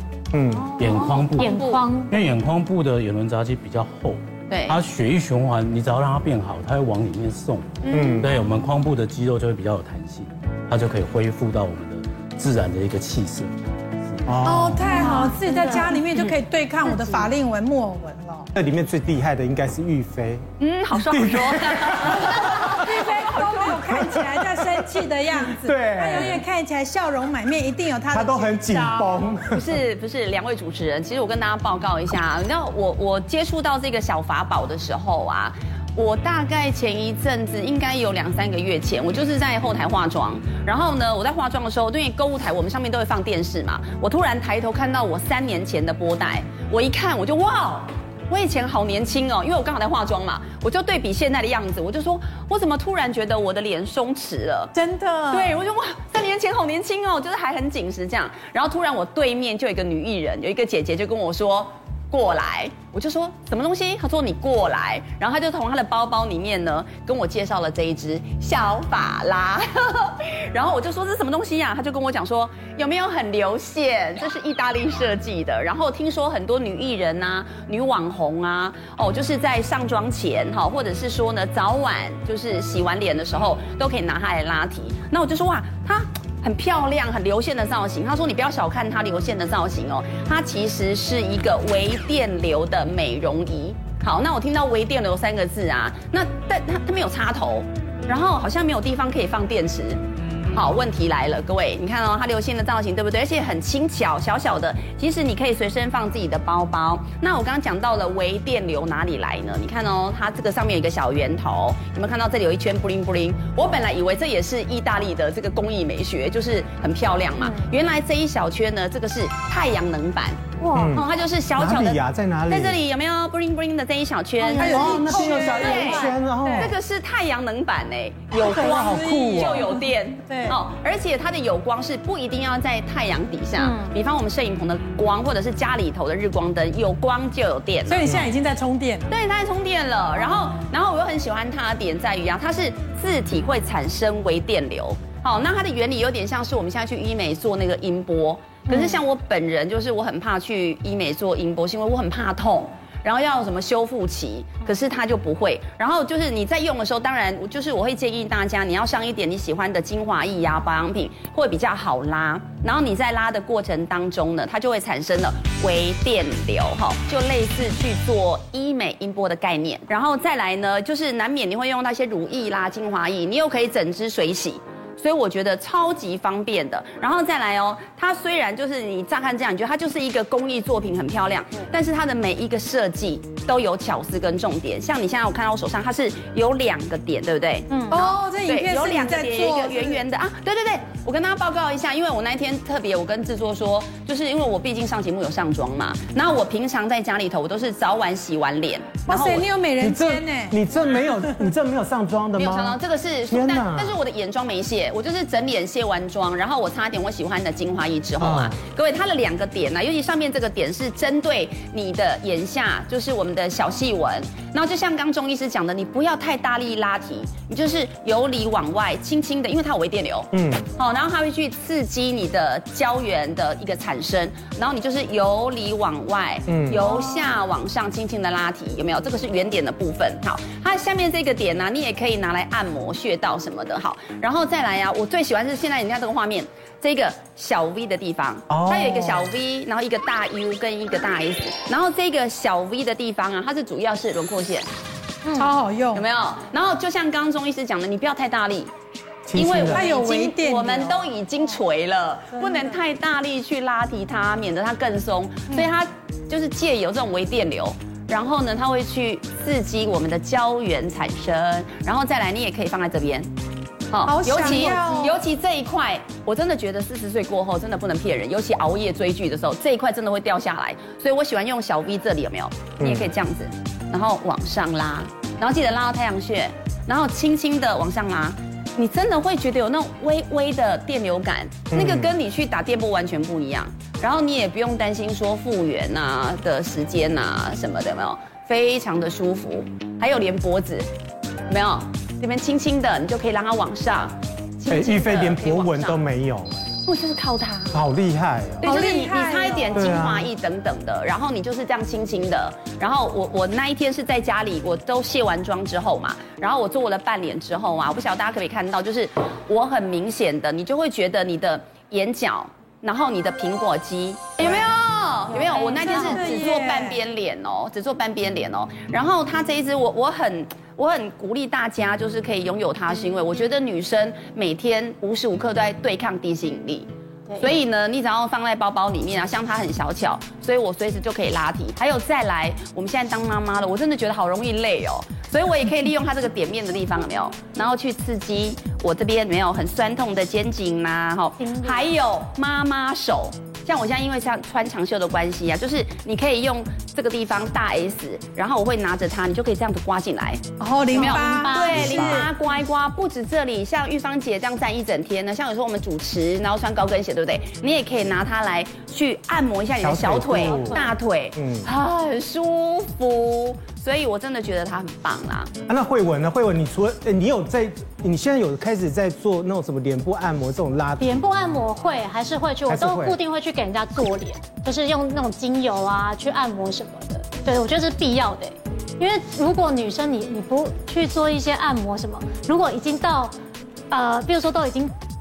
嗯，哦眼眶部，眼眶因为眼眶部的眼轮匝肌比较厚，对它血液循环，你只要让它变好，它会往里面送。嗯，对，我们髋部的肌肉就会比较有弹性，它就可以恢复到我们的自然的一个气色。哦，太好了，自己在家里面就可以对抗我的法令纹、木偶纹了。这里面最厉害的应该是玉飞，嗯，好说好 说。丽菲都没有看起来在生气的样子，对她永远看起来笑容满面，一定有她的。她都很紧。绷。不是不是，两位主持人，其实我跟大家报告一下，你知道我我接触到这个小法宝的时候啊，我大概前一阵子应该有两三个月前，我就是在后台化妆，然后呢，我在化妆的时候，因为购物台我们上面都会放电视嘛，我突然抬头看到我三年前的波带，我一看我就哇。我以前好年轻哦，因为我刚好在化妆嘛，我就对比现在的样子，我就说，我怎么突然觉得我的脸松弛了？真的，对，我就哇，三年前好年轻哦，就是还很紧实这样。然后突然我对面就有一个女艺人，有一个姐姐就跟我说。过来，我就说什么东西？她说你过来，然后她就从她的包包里面呢跟我介绍了这一支小法拉，然后我就说这是什么东西呀、她就跟我讲说有没有很流线，这是意大利设计的。然后听说很多女艺人啊、女网红啊，哦，就是在上妆前哈，或者是说呢早晚就是洗完脸的时候都可以拿它来拉提。那我就说哇，它很漂亮、很流线的造型。他说你不要小看它流线的造型哦，它其实是一个微电流的美容仪。好，那我听到微电流三个字啊，那但它它没有插头，然后好像没有地方可以放电池。好，问题来了，各位，你看哦，它流线的造型对不对？而且很轻巧，小小的，其实你可以随身放自己的包包。那我刚刚讲到了微电流哪里来呢？你看哦，它这个上面有一个小圆头，有没有看到这里有一圈布灵布灵？我本来以为这也是意大利的嗯这个工艺美学，就是很漂亮嘛。原来这一小圈呢，这个是太阳能板。哇，哦它就是小嗯哪小的里呀在哪里在这里有没有 bling bling 的这一小圈？还有哦，一那边有圈小圆圈，哦然后这个是太阳能板哎，有哇光哦好酷就哦有电，对哦，而且它的有光是不一定要在太阳底下，嗯比方我们摄影棚的光，或者是家里头的日光灯，有光就有电了。所以你现在已经在充电了。对，它充电了。然后，然后我又很喜欢它的点在于啊，它是字体会产生微电流。好，那它的原理有点像是我们现在去医美做那个音波，可是像我本人就是我很怕去医美做音波，是因为我很怕痛。然后要有什么修复期，可是它就不会。然后就是你在用的时候，当然就是我会建议大家，你要上一点你喜欢的精华液呀、保养品，会比较好拉。然后你在拉的过程当中呢，它就会产生了微电流，哈，就类似去做医美音波的概念。然后再来呢，就是难免你会用到一些乳液啦、精华液，你又可以整支水洗。所以我觉得超级方便的。然后再来哦，它虽然就是你乍看这样，你觉得它就是一个工艺作品很漂亮，但是它的每一个设计都有巧思跟重点。像你现在我看到我手上，它是有两个点，对不对？嗯。哦，这影对，片有是两你个在点，一做个圆圆的啊，对对对，我跟大家报告一下，因为我那一天特别，我跟制作说，就是因为我毕竟上节目有上妆嘛，然后我平常在家里头，我都是早晚洗完脸，哇然后塞，我你有美人你尖呢。这你这没有 你这没有上妆的没有上妆，吗？这个是天但哪但是我的眼妆没卸，我就是整脸卸完妆，然后我擦点我喜欢的精华液之后啊，各位它的两个点啊呢、尤其上面这个点是针对你的眼下，就是我们的小细纹。然后就像刚钟医师讲的，你不要太大力拉提，你就是由里往外轻轻的，因为它有微电流，嗯，好，然后它会去刺激你的胶原的一个产生，然后你就是由里往外，嗯，由下往上轻轻的拉提，有没有？这个是圆点的部分。好，它下面这个点呢、你也可以拿来按摩穴道什么的。好，然后再来呀、啊我最喜欢是现在你看这个画面，这个小 V 的地方，哦它有一个小 V，然后一个大 U 跟一个大 S，然后这个小 V 的地方啊，它是主要是轮廓线，超好用有。没有？然后就像刚刚钟医师讲的，你不要太大力，轻因轻为的我它有已经微电流我们都已经垂了，不能太大力去拉提它，免得它更松。所以它就是借由这种微电流，然后呢，它会去刺激我们的胶原产生，然后再来，你也可以放在这边。好好尤想其要哦尤其这一块，我真的觉得四十岁过后真的不能骗人，尤其熬夜追剧的时候，这一块真的会掉下来。所以我喜欢用小 V 这里有没有？你也可以这样子，然后往上拉，然后记得拉到太阳穴，然后轻轻的往上拉，你真的会觉得有那种微微的电流感，那个跟你去打电波完全不一样。然后你也不用担心说复原啊的时间啊什么的，有没有？非常的舒服，还有连脖子，有没有？这边轻轻的，你就可以让它往上。哎，轻轻地玉菲连可以博往纹都上，没有，我就是靠它。好厉害哦！对，好就是你厉你害哦擦一点精华液等等的，然后你就是这样轻轻的。然后我我那一天是在家里，我都卸完妆之后嘛，然后我做了半脸之后啊，我不晓得大家可不可以看到，就是我很明显的，你就会觉得你的眼角，然后你的苹果肌有没有？有没有？我那天是只做半边脸哦，只做半边脸哦。然后它这一支我我很。我很鼓励大家，就是可以拥有它，是因为我觉得女生每天无时无刻都在对抗地心引力，所以呢，你只要放在包包里面啊，像它很小巧，所以我随时就可以拉提。还有再来，我们现在当妈妈了，我真的觉得好容易累哦，所以我也可以利用它这个点面的地方有没有，然后去刺激我这边有没有很酸痛的肩颈啊呐、哈，还有妈妈手。像我现在因为像穿长袖的关系啊，就是你可以用这个地方大 S，然后我会拿着它，你就可以这样子刮进来，然后淋有没有巴，对，淋巴刮一刮，不止这里，像玉芳姐这样站一整天呢，像有时候我们主持，然后穿高跟鞋，对不对？你也可以拿它来去按摩一下你的小小腿腿、部大腿，嗯嗯，很舒服。所以我真的觉得它很棒啦。啊，那慧文呢？慧文，你除了呃你有在，你现在有开始在做那种什么脸部按摩这种拉脸部按摩会还是会去，我还是都会固定会去给人家做脸，就是用那种精油啊去按摩什么的。对，我觉得是必要的，因为如果女生你你不去做一些按摩什么，如果已经到，呃，比如说都已经